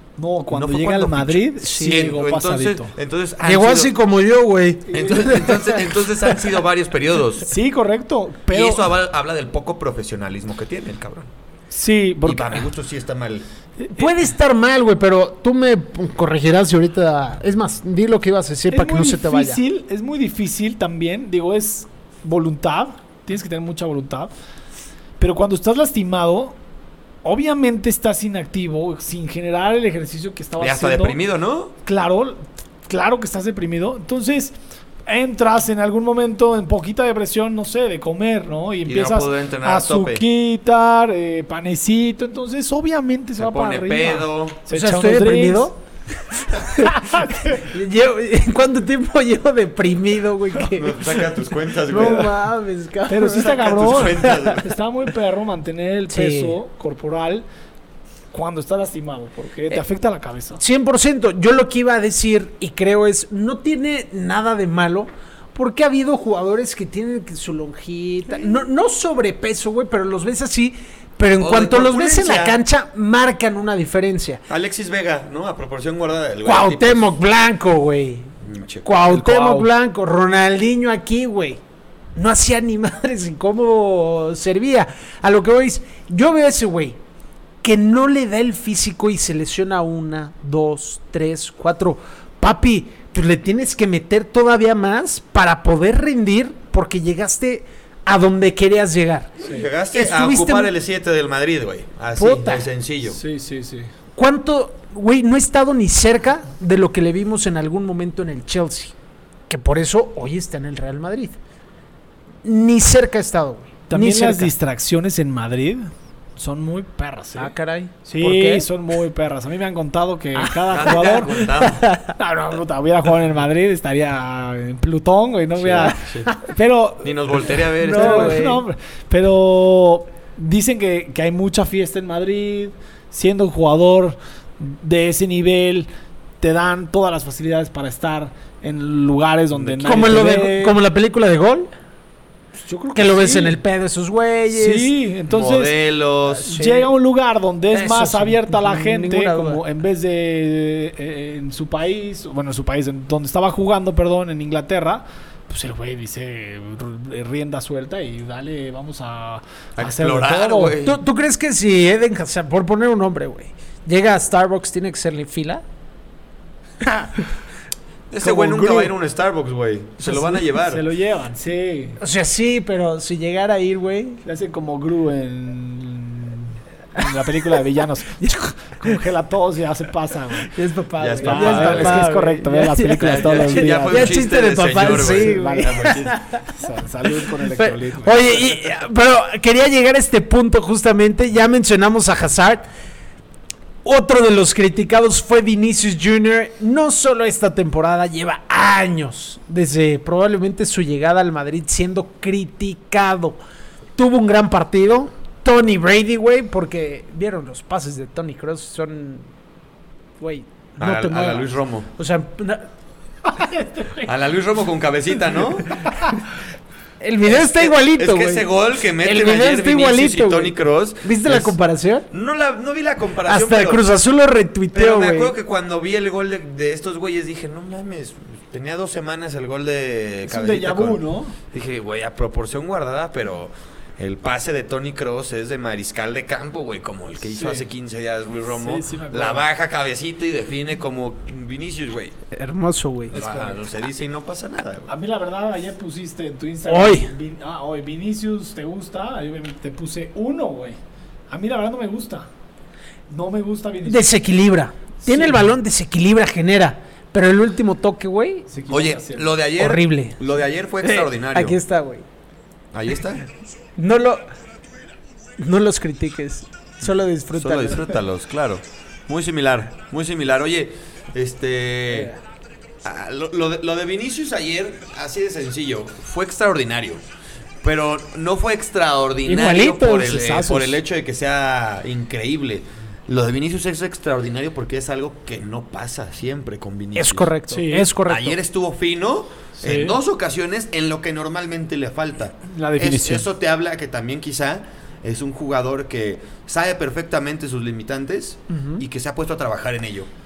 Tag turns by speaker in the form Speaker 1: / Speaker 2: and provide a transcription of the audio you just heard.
Speaker 1: No, cuando
Speaker 2: ¿No fue
Speaker 1: llega al Madrid, sí, llegó
Speaker 2: entonces,
Speaker 1: pasadito.
Speaker 2: entonces
Speaker 3: Llegó
Speaker 2: sido-
Speaker 3: así como yo, güey.
Speaker 2: Entonces, entonces, entonces han sido varios periodos.
Speaker 1: Sí, correcto. Pero
Speaker 2: y eso habla, habla del poco profesionalismo que tiene el cabrón.
Speaker 1: Sí,
Speaker 2: Y
Speaker 1: porque
Speaker 2: para mi gusto sí está mal.
Speaker 3: Puede estar mal, güey, pero tú me corregirás si ahorita. Es más, di lo que ibas a decir
Speaker 1: es
Speaker 3: para que
Speaker 1: muy
Speaker 3: no se te vaya.
Speaker 1: difícil, es muy difícil también, digo, es voluntad, tienes que tener mucha voluntad. Pero cuando estás lastimado, obviamente estás inactivo, sin generar el ejercicio que estabas
Speaker 2: Ya está
Speaker 1: haciendo.
Speaker 2: deprimido, ¿no?
Speaker 1: Claro, claro que estás deprimido. Entonces, entras en algún momento en poquita depresión, no sé, de comer, ¿no? Y
Speaker 2: no
Speaker 1: empiezas a azuquitar, eh, panecito. Entonces, obviamente se,
Speaker 2: Se
Speaker 1: va para
Speaker 2: pone
Speaker 1: arriba.
Speaker 2: pedo.
Speaker 1: Se
Speaker 3: O sea,
Speaker 1: echa
Speaker 3: ¿estoy deprimido? Llevo- ¿Cuánto tiempo llevo deprimido, güey? Que...
Speaker 2: Saca tus cuentas, güey.
Speaker 3: No mames, cabrón.
Speaker 1: Pero sí está cabrón.
Speaker 2: cuentas.
Speaker 1: Está muy perro mantener el
Speaker 3: Sí.
Speaker 1: peso corporal cuando estás lastimado, porque te
Speaker 3: Eh,
Speaker 1: afecta la cabeza.
Speaker 3: 100%. Yo lo que iba a decir, y creo es, no tiene nada de malo, porque ha habido jugadores que tienen que su lonjita, no, no sobrepeso, güey, pero los ves así, pero en
Speaker 2: O
Speaker 3: cuanto los ves en la cancha, marcan una diferencia.
Speaker 2: Alexis Vega, ¿no? A proporción guardada. El güey,
Speaker 3: Cuauhtémoc Blanco, güey.
Speaker 2: Che,
Speaker 3: Cuauhtémoc
Speaker 1: Cuau.
Speaker 3: Blanco, Ronaldinho aquí, güey. No hacía ni madres en cómo servía. A lo que voy es, yo veo a ese güey que no le da el físico y se lesiona una, dos, tres, cuatro. Papi, pues le tienes que meter todavía más para poder rendir porque llegaste a donde querías llegar.
Speaker 2: Llegaste a ocupar el 7 del Madrid, güey. Así,
Speaker 3: Puta.
Speaker 2: de sencillo.
Speaker 1: Sí, sí, sí.
Speaker 3: ¿Cuánto, güey, no he estado ni cerca de lo que le vimos en algún momento en el Chelsea? Que por eso hoy está en el Real Madrid. Ni cerca ha estado, güey.
Speaker 1: También
Speaker 3: ni
Speaker 1: las distracciones en Madrid son muy perras. ¿eh?
Speaker 3: Ah, caray.
Speaker 1: Sí,
Speaker 3: ¿Por qué?
Speaker 1: son muy perras. A mí me han contado que
Speaker 3: Ah,
Speaker 1: cada jugador. No, no, puta, hubiera jugado en el Madrid, estaría en Plutón, güey. No hubiera.
Speaker 2: Sí.
Speaker 1: Pero.
Speaker 2: Ni nos voltearía a ver.
Speaker 1: No,
Speaker 2: este
Speaker 1: no, hombre. Pero dicen que, que hay mucha fiesta en Madrid. Siendo un jugador de ese nivel, te dan todas las facilidades para estar en lugares donde nadie
Speaker 3: Como, en
Speaker 1: te
Speaker 3: lo de, como la película de Gol,
Speaker 1: Yo creo
Speaker 3: que lo ves en el pedo de esos güeyes.
Speaker 1: Sí, entonces
Speaker 2: Modelos.
Speaker 3: Sí.
Speaker 1: llega a un lugar donde es
Speaker 3: Eso
Speaker 1: más
Speaker 3: sí,
Speaker 1: abierta la gente,
Speaker 3: ninguna duda.
Speaker 1: como en vez de eh, en su país, bueno, en su país, en donde estaba jugando, perdón, en Inglaterra. Pues el güey dice r- rienda suelta y dale, vamos a,
Speaker 2: A explorar, güey.
Speaker 3: ¿Tú, tú crees que si Eden Hazard, por poner un nombre, güey, llega a Starbucks, tiene que serle fila?
Speaker 2: Ese güey nunca
Speaker 1: Gru.
Speaker 2: va a ir a un Starbucks, güey. Se lo van a llevar.
Speaker 1: Se lo llevan, sí.
Speaker 3: O sea, sí, pero si llegara a ir, güey.
Speaker 1: Le hacen como Gru en, en la película de villanos. Congela todos y ya se pasa, güey.
Speaker 3: Ya es papá.
Speaker 2: Ya es
Speaker 3: güey.
Speaker 2: papá.
Speaker 1: es que es correcto, vean las películas
Speaker 2: Ya-
Speaker 1: todos
Speaker 2: ya-
Speaker 1: los
Speaker 2: ya
Speaker 1: días.
Speaker 2: fue
Speaker 3: Ya
Speaker 2: un
Speaker 3: chiste
Speaker 2: chiste
Speaker 3: de
Speaker 2: de
Speaker 3: papá,
Speaker 2: señor,
Speaker 3: sí,
Speaker 2: güey.
Speaker 1: Salud con electrolit, güey.
Speaker 3: Oye, y- pero quería llegar a este punto justamente. Ya mencionamos a Hazard. Otro de los criticados fue Vinicius Jr. No solo esta temporada, lleva años desde probablemente su llegada al Madrid siendo criticado. Tuvo un gran partido. Tony Brady, güey, porque vieron los pases de Tony Cross son, güey, no
Speaker 2: a,
Speaker 3: te
Speaker 2: a la. Luis Romo.
Speaker 3: O sea, na-
Speaker 2: A la Luis Romo con cabecita, ¿no?
Speaker 3: el video está
Speaker 2: que-
Speaker 3: igualito,
Speaker 2: Es que
Speaker 3: güey.
Speaker 2: ese gol que meten
Speaker 3: El video
Speaker 2: ayer
Speaker 3: está
Speaker 2: Vinicius
Speaker 3: igualito,
Speaker 2: y Tony
Speaker 3: güey.
Speaker 2: Cross.
Speaker 3: ¿Viste la comparación?
Speaker 2: No, la, no vi la comparación,
Speaker 3: Hasta el
Speaker 2: pero-
Speaker 3: Cruz Azul lo retuiteó,
Speaker 2: me
Speaker 3: güey.
Speaker 2: acuerdo que cuando vi el gol de, de estos güeyes dije, no mames, tenía dos semanas el gol de
Speaker 1: Es un
Speaker 2: Cabecita
Speaker 1: déjà vu,
Speaker 2: con-
Speaker 1: ¿no?
Speaker 2: Dije, güey, a proporción guardada, pero el pase de Tony Cross es de mariscal de campo, güey, como el que hizo
Speaker 1: Sí.
Speaker 2: hace 15 días Luis Romo.
Speaker 1: Sí, sí
Speaker 2: la baja cabecita y define como Vinicius, güey.
Speaker 3: Hermoso, güey.
Speaker 2: No se dice y no pasa nada, güey.
Speaker 1: A mí la verdad ayer pusiste en tu Instagram.
Speaker 3: Hoy.
Speaker 1: Vin- ah, hoy. Vinicius, ¿te gusta? Yo te puse uno, güey. A mí la verdad no me gusta. No me gusta Vinicius.
Speaker 3: Desequilibra. Tiene
Speaker 1: Sí.
Speaker 3: el balón, desequilibra, genera. Pero el último toque, güey,
Speaker 2: Oye, lo de ayer.
Speaker 3: Horrible.
Speaker 2: Lo de ayer fue extraordinario.
Speaker 3: aquí está, güey.
Speaker 2: Ahí está.
Speaker 3: No lo. No los critiques. Solo disfrútalo.
Speaker 2: Solo disfrútalos, claro. Muy similar, muy similar. Oye, este. ah, lo, lo de, lo de Vinicius ayer, así de sencillo, fue extraordinario. Pero no fue extraordinario
Speaker 3: Igualito,
Speaker 2: por el, eh, por el hecho de que sea increíble. Lo de Vinicius es extraordinario porque es algo que no pasa siempre con Vinicius.
Speaker 3: Es correcto.
Speaker 1: Sí.
Speaker 3: Es correcto.
Speaker 2: Ayer estuvo fino
Speaker 1: Sí.
Speaker 2: en dos ocasiones en lo que normalmente le falta.
Speaker 1: La definición.
Speaker 2: Es- eso te habla que también quizá es un jugador que sabe perfectamente sus limitantes y que se ha puesto a trabajar en ello.